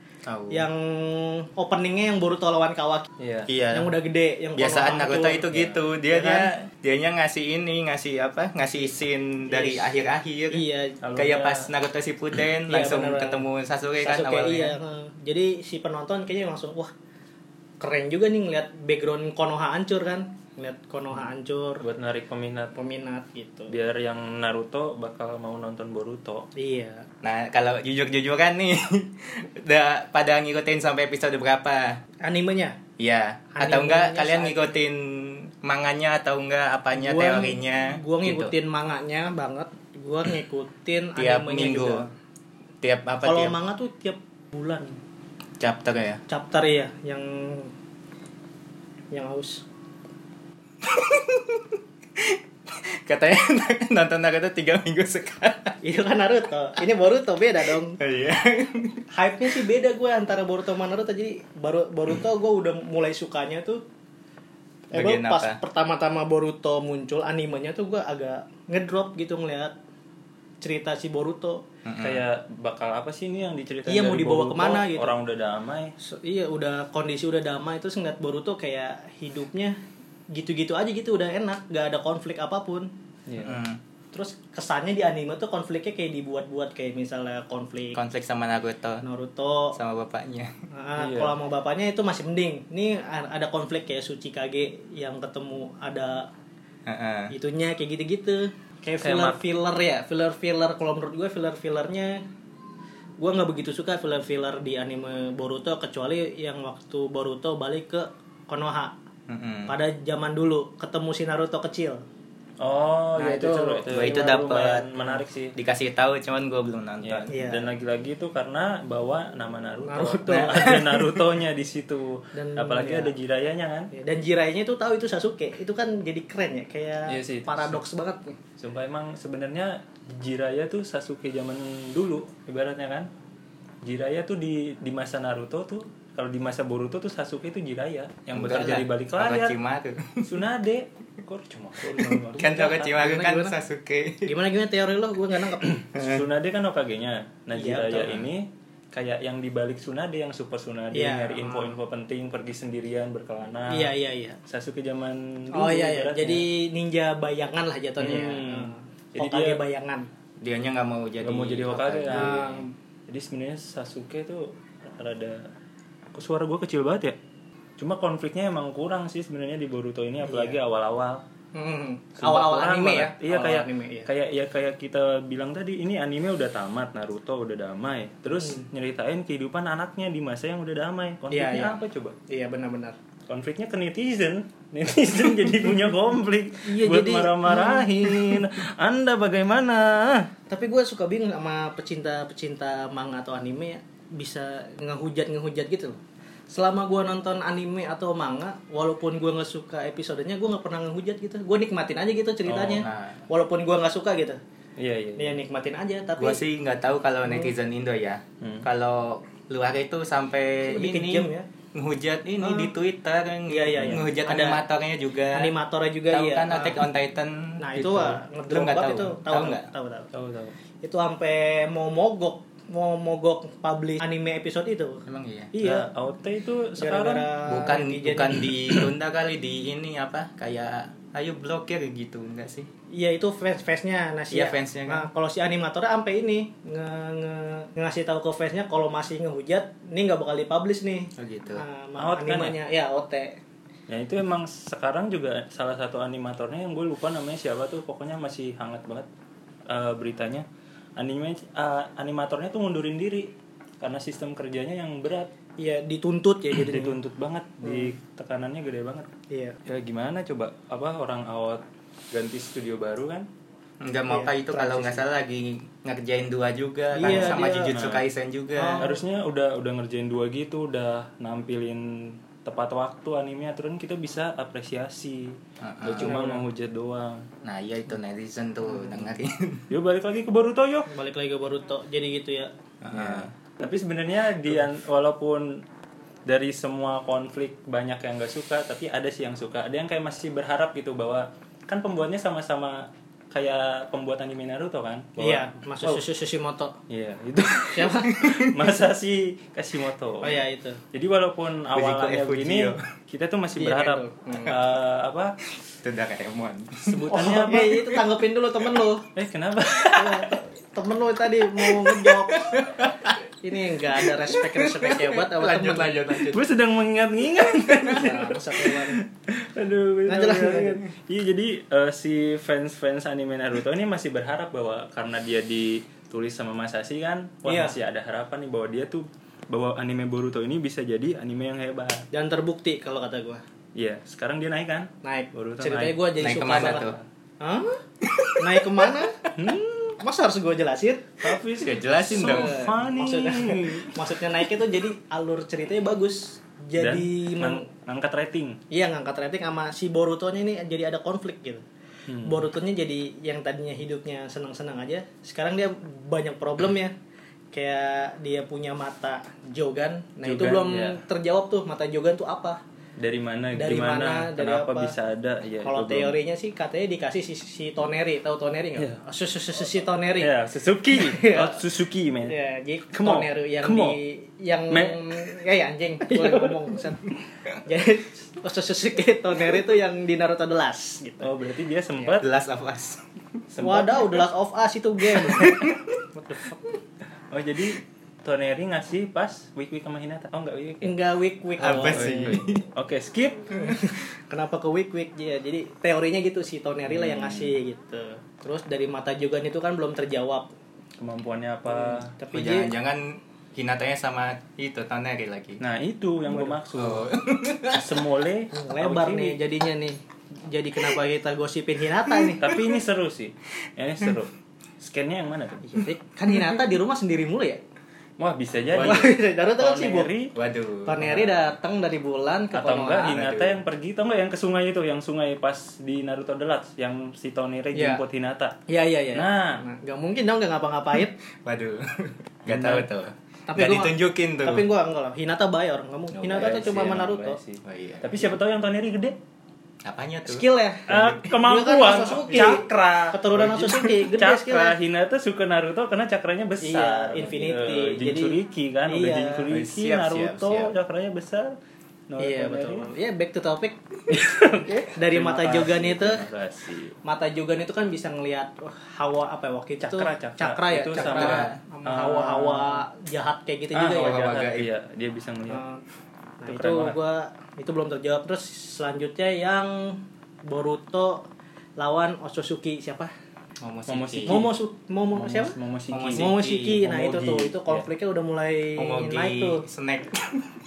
Tahu. Yang openingnya yang Boruto lawan Kawaki. Iya iya. Yang udah gede, yang konon biasaan Naruto hancur. itu gitu. Iya Dia kan? dianya ngasih ini, ngasih apa? Ngasih scene dari Yes. akhir-akhir. Iya. Kayak Alurnya- pas Naruto Shippuden Iya, langsung beneran. ketemu Sasuke, kan Sasuke, awalnya. iya. heeh. Jadi si penonton kayaknya langsung wah keren juga nih ngeliat background Konoha hancur kan. ngeliat Hmm. Konoha hancur buat narik peminat peminat gitu biar yang Naruto bakal mau nonton Boruto iya Nah, kalau jujur-jujuran nih, udah pada ngikutin sampai episode berapa? animenya Iya, Animenya atau enggak kalian saat- ngikutin manganya atau enggak apanya Iya, teorinya? gua gitu. ngikutin manganya banget gua ngikutin tiap animenya minggu. juga Tiap apa kalau tiap manga tuh tiap bulan chapter ya? chapter ya yang yang haus Katanya nonton Naruto tiga minggu sekali. itu kan Naruto ini Boruto beda dong Oh, Iya. hype-nya sih beda gue antara Boruto sama Naruto jadi baru Boruto gue udah mulai sukanya tuh Eh, gua Bagian pas apa? pertama-tama Boruto muncul animenya tuh gue agak ngedrop gitu ngeliat cerita si Boruto kayak bakal apa sih ini yang diceritain Iya, dari mau dibawa Boruto? kemana gitu. orang udah damai So, iya udah kondisi udah damai terus ngeliat Boruto kayak hidupnya gitu-gitu aja gitu udah enak gak ada konflik apapun Iya. Hmm, terus kesannya di anime tuh konfliknya kayak dibuat-buat kayak misalnya konflik Konflik sama Naruto Naruto sama bapaknya. Nah, Iya. kalau sama bapaknya itu masih mending. Ini a- ada konflik kayak Suci Kage yang ketemu ada Heeh. itunya kayak gitu-gitu. Kayak Kayak filler mat- filler ya, filler filler. Kalau menurut gue filler fillernya gue nggak begitu suka filler filler di anime Boruto kecuali yang waktu Boruto balik ke Konoha Hmm. Heeh. pada zaman dulu ketemu si Naruto kecil. oh Nah, ya itu itu- seru, gua itu lumayan dapat. menarik sih Dikasih tahu cuman gue belum nonton. Iya. Iya. Dan lagi-lagi itu karena bawa nama Naruto. Naruto. Nah, ada Narutonya di situ. Dan- Apalagi iya. ada Jirayanya kan. Ya, Dan Jiraiya itu tahu itu Sasuke, itu kan jadi keren ya, kayak Iya sih, itu paradoks banget. Sumpah emang sebenarnya Jiraya tuh Sasuke zaman dulu ibaratnya kan. Jiraya tuh di di masa Naruto tuh kalau di masa Boruto tuh Sasuke itu Jiraya yang Enggak bekerja lah, di balik layar. Orochimaru. Tsunade. Kok cuma Kan Orochimaru Gimana, kan gimana? Sasuke. Gimana gimana teori lo? Gue nggak nangkep. Tsunade kan Hokage-nya. Nah, Iya, Jiraiya betul. ini kayak yang dibalik Tsunade yang super Tsunade Iya. nyari info-info penting, pergi sendirian berkelana. Iya iya iya. Sasuke zaman dulu. gitu Oh iya, iya. ibaratnya. jadi ninja bayangan lah jatuhnya. Hmm. Jadi Jadi Hokage dia- bayangan. Dianya nggak mau jadi Nggak mau jadi Hokage. kan. Ah. Jadi sebenarnya Sasuke tuh rada kok suara gua kecil banget ya? Cuma konfliknya emang kurang sih sebenarnya di Boruto ini apalagi awal-awal. Hmm. Iya. Sumpah Awal-awal kurang anime ya. banget. Iya Awal-awal kayak anime, iya. kayak ya kayak kita bilang tadi ini anime udah tamat Naruto udah damai. Terus Hmm. nyeritain kehidupan anaknya di masa yang udah damai. Iya, Konfliknya iya. apa coba? Iya benar-benar. Konfliknya ke netizen. Netizen jadi punya konflik Iya, buat jadi- marah-marahin. Anda bagaimana? Tapi gue suka bingung sama pecinta-pecinta manga atau anime ya, bisa ngehujat-ngehujat gitu loh. Selama gue nonton anime atau manga, walaupun gue nggak suka episodenya, gue nggak pernah ngehujat gitu. Gue nikmatin aja gitu ceritanya, Oh, nah. walaupun gue nggak suka gitu. Iya iya. Ya nikmatin aja, tapi Gua sih nggak tahu kalau netizen Indo ya. Hmm. Kalau luar itu sampai Lebih ini kejam ya. ngehujat ini di Twitter, ng- Iya, iya, iya. ngehujat Ada animatornya juga. animatornya juga tahu iya. kan Ah. Attack on Titan? Nah gitu. itu wah Lu ngedrop nggak banget tahu? itu Tahu nggak? Tahu tahu. Tahu tahu. Itu sampai mau mogok mau mogok publish anime episode itu. Emang iya. Iya. Nah, AOT itu sekarang Gara-gara Bukan netizen. bukan ditunda kali di ini apa kayak ayo blokir gitu enggak sih? Iya itu fans fansnya nah si Iya, fansnya kan. Nah, kalau si animatornya sampai ini nge, nge- ngasih tahu ke fansnya kalau masih ngehujat ini nggak bakal dipublish nih. Oh gitu. Nah, Out kan animenya ya OT. ya itu emang sekarang juga salah satu animatornya yang gue lupa namanya siapa tuh pokoknya masih hangat banget eh, beritanya anime eh, animatornya tuh mundurin diri karena sistem kerjanya yang berat Iya Hmm. dituntut ya jadi. dituntut banget di tekanannya gede banget Iya. ya gimana coba apa orang awal ganti studio baru kan Enggak mau apa itu kalau nggak salah lagi ngerjain dua juga kan Iya, sama dia. Jujutsu Kaisen Oh. juga. harusnya udah udah ngerjain dua gitu udah nampilin tepat waktu animenya terus kita bisa apresiasi Ah, gak cuma Iya, menghujat doang Nah, iya itu netizen tuh Hmm. dengerin. yuk balik lagi ke Boruto yuk Balik lagi ke Boruto jadi gitu ya. Iya. Tapi sebenarnya dia walaupun dari semua konflik banyak yang nggak suka, tapi ada sih yang suka. Ada yang kayak masih berharap gitu bahwa kan pembuatnya sama-sama kayak pembuat anime Naruto kan? Bahwa- Iya, Oh. masuk susu Sushimoto. Iya, itu Siapa? Masashi Kashimoto. Oh ya itu. Jadi walaupun awalnya Fujio. begini, kita tuh masih Iya, berharap kayak eh, apa Itu Doraemon. sebutannya Oh, apa? eh, itu tanggepin dulu Iya, temen lu. Eh kenapa? temen lu tadi mau ngejok ini nggak ada respect respect ya buat Nah, awal lanjut lanjut lanjut gue sedang mengingat-ingat Aduh, gue Lanjut, sampai lanjut, ingat. Iya, jadi eh, si fans-fans anime Naruto ini masih berharap bahwa karena dia ditulis sama Masashi kan, wah Iya. masih ada harapan nih bahwa dia tuh bahwa anime Boruto ini bisa jadi anime yang hebat. dan terbukti kalau kata gue Iya, sekarang dia naik kan? naik Boruto ceritanya naik. gue jadi Naik suka kemana banget tuh? Hah? naik kemana Hmm, masa harus gue jelasin tapi Ya, jelasin so dong. funny. maksudnya maksudnya naik itu jadi alur ceritanya bagus Dan jadi meng- ngang- ngangkat rating. Iya ngangkat rating sama si Boruto-nya ini jadi ada konflik gitu. Hmm. Boruto-nya jadi yang tadinya hidupnya senang-senang aja, sekarang dia banyak problem ya. Kayak dia punya mata Jogan. Nah, itu Jogan, belum ya. terjawab tuh mata Jogan tuh apa. Dari mana, Dari mana, gimana, dari kenapa apa. bisa ada? Ya, Kalau itu belum. teorinya sih katanya dikasih si, si Toneri, tahu Toneri Iya. enggak? Si, si, si, si- si Toneri. Ya, Suzuki. Iya. Oh, Suzuki, man. Ya, jadi Come on, Toneri yang come on. di yang Me- ya, ya, anjing, gue ngomong. Sen. Jadi Osususuke Toneri tuh yang di Naruto The Last gitu. Oh, berarti dia sempat The Last of Us. sempat Wadaw, The Last of Us itu game. What the fuck? Oh jadi Toneri ngasih pas week week sama Hinata. Oh enggak week week. Enggak week week. Apa Oh, sih? iya. Oke skip. Kenapa ke week week ya? Jadi teorinya gitu si Toneri lah yang Hmm. ngasih gitu. Terus dari mata Jogan itu kan belum terjawab. Kemampuannya apa? Tapi Oh, Iya, dia Jangan-jangan Hinatanya sama itu Toneri lagi. Nah itu yang gue Oh. maksud. Semole lebar Aokiwi. nih jadinya nih. Jadi kenapa kita gosipin Hinata nih? Tapi ini seru sih. Ini seru. Scannya yang mana tuh? Jadi, kan Hinata di rumah sendiri mulu ya. Wah bisa jadi. Wah, Naruto kan sibuk. Toneri Waduh. Toneri datang dari bulan ke atau Konoha. enggak Hinata yang pergi atau enggak yang ke sungai itu yang sungai pas di Naruto The Last yang si Toneri Iya. jemput Hinata. Iya iya iya. Nah. nggak mungkin dong nggak ngapa-ngapain. Waduh. Gak tahu tuh. Nah. Tapi Gak gua- ditunjukin tuh. Tapi gua enggak lah. Hinata bayar. Nggak mungkin. Oh, Hinata bayar tuh cuma sih, sama emang Naruto. Bayar sih. Oh, iya. Tapi siapa tahu yang Toneri gede? Apanya tuh? skill ya Eh, Dia kemampuan, kan Sasuke. cakra, keturunan Otsutsuki gede ya. cakra skillnya Hinata suka Naruto karena cakranya besar Iya, infinity. Eh, Jinchuriki kan udah Iya. Jinchuriki Siap, siap, Naruto siap. cakranya besar Naruto iya dari- betul ya back to topic Oke. dari Terima mata kasih, Jogan itu terima kasih. mata Jogan itu kan bisa ngelihat wah, hawa apa ya waktu itu Cakra, cakra. ya Itu cakra sama- eh, sama hawa-hawa jahat kayak gitu ah, juga ya hawa Hawa jahat, gaib. iya dia bisa ngeliat nah Itu itu, keren banget. gua itu belum terjawab terus selanjutnya yang Boruto lawan Otsutsuki siapa Momoshiki. Momoshiki. Momo Momo Momos- siapa Momoshiki. Momoshiki. Momoshiki, nah itu Momogi. tuh itu konfliknya udah mulai naik Momogi. tuh Snack.